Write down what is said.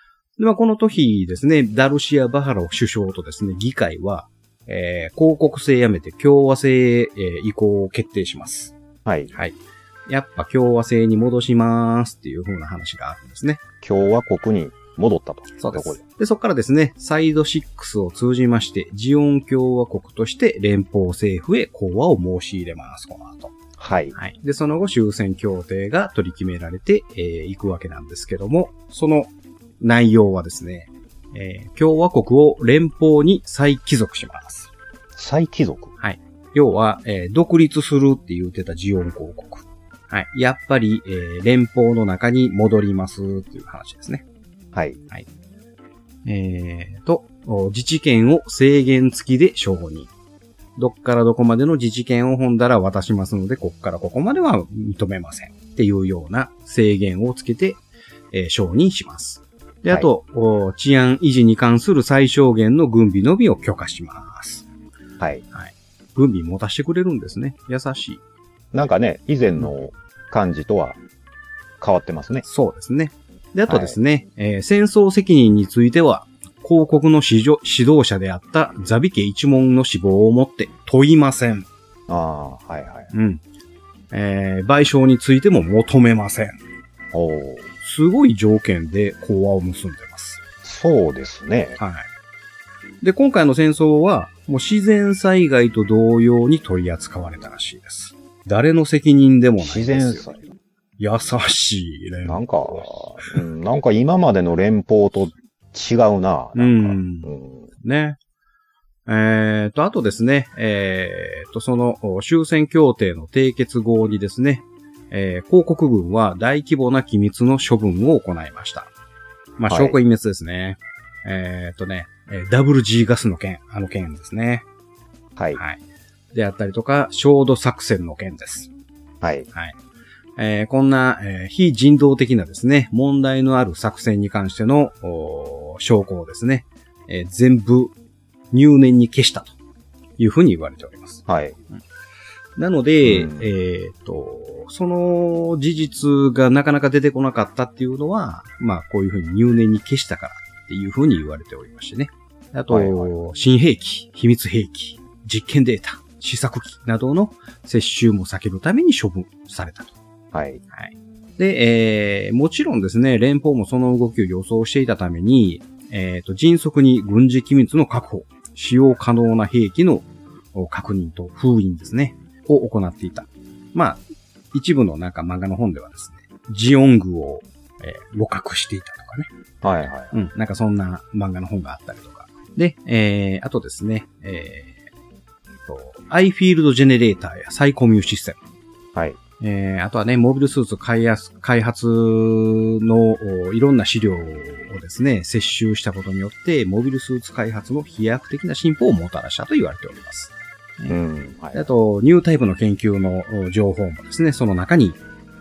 で、まあ、この時ですね、ダルシア・バハロ首相とですね、議会は、えー、広告制やめて共和制へ、えー移行を決定します。はい。はい。やっぱ共和制に戻しますっていう風な話があるんですね。共和国に戻ったと。とこで。で、そこからですね、サイド6を通じまして、ジオン共和国として連邦政府へ講和を申し入れます、この後。はい。はい。で、その後、終戦協定が取り決められてい、えー行くわけなんですけども、その内容はですね、えー共和国を連邦に再帰属します。再帰属。要は、えー独立するって言ってたジオン公国。はい。やっぱり、えー連邦の中に戻りますっていう話ですね。はい。えーと、お自治権を制限付きで承認。どっからどこまでの自治権を本だら渡しますので、こっからここまでは認めません。っていうような制限をつけて、えー承認します。で、あと、お治安維持に関する最小限の軍備のみを許可します。はい。軍備持たしてくれるんですね。優しい。なんかね、以前の感じとは変わってますね。そうですね。で、あとですね、えー戦争責任については、広告の指導指導者であったザビ家一門の死亡をもって問いません。ああ、はいはい。うん。えー賠償についても求めません。おお、すごい条件で講和を結んでます。そうですね。はい。で、今回の戦争は、もう自然災害と同様に取り扱われたらしいです。誰の責任でもない自ですよ。然災優しいね。なんか、うんなんか今までの連邦と違うな。なうんかんう。んね。えー、と、あとですね、えー、と、そのお終戦協定の締結後にですね、えー、広告軍は大規模な機密の処分を行いました。まあ、はい証拠隠滅ですね。えー、とね、えー WG ガスの件、あの件ですね。はい。はい。であったりとか、焦土作戦の件です。はい。えーこんな、えー非人道的なですね、問題のある作戦に関しての、おー証拠をですね、えー全部入念に消したというふうに言われております。はい。なので、うんえっと、その事実がなかなか出てこなかったっていうのは、まあこういうふうに入念に消したからっていうふうに言われておりましてね。あと、はいは新兵器、秘密兵器、実験データ、試作機などの接収も避けるために処分されたと。はい。で、えーもちろんですね、連邦もその動きを予想していたために、えっ、と、迅速に軍事機密の確保、使用可能な兵器のお確認と封印ですね、を行っていた。まあ、一部のなんか漫画の本ではですね、ジオングを、えー露獲していたとかね、はいはい。うん、なんかそんな漫画の本があったりとか。で、えー、あとですね、えー、と、アイフィールドジェネレーターやサイコミューシステム。はい。えー、あとはね、モビルスーツ開発開発のおいろんな資料をですね、接収したことによって、モビルスーツ開発の飛躍的な進歩をもたらしたと言われております。うん。はであい。と、ニュータイプの研究のお情報もですね、その中に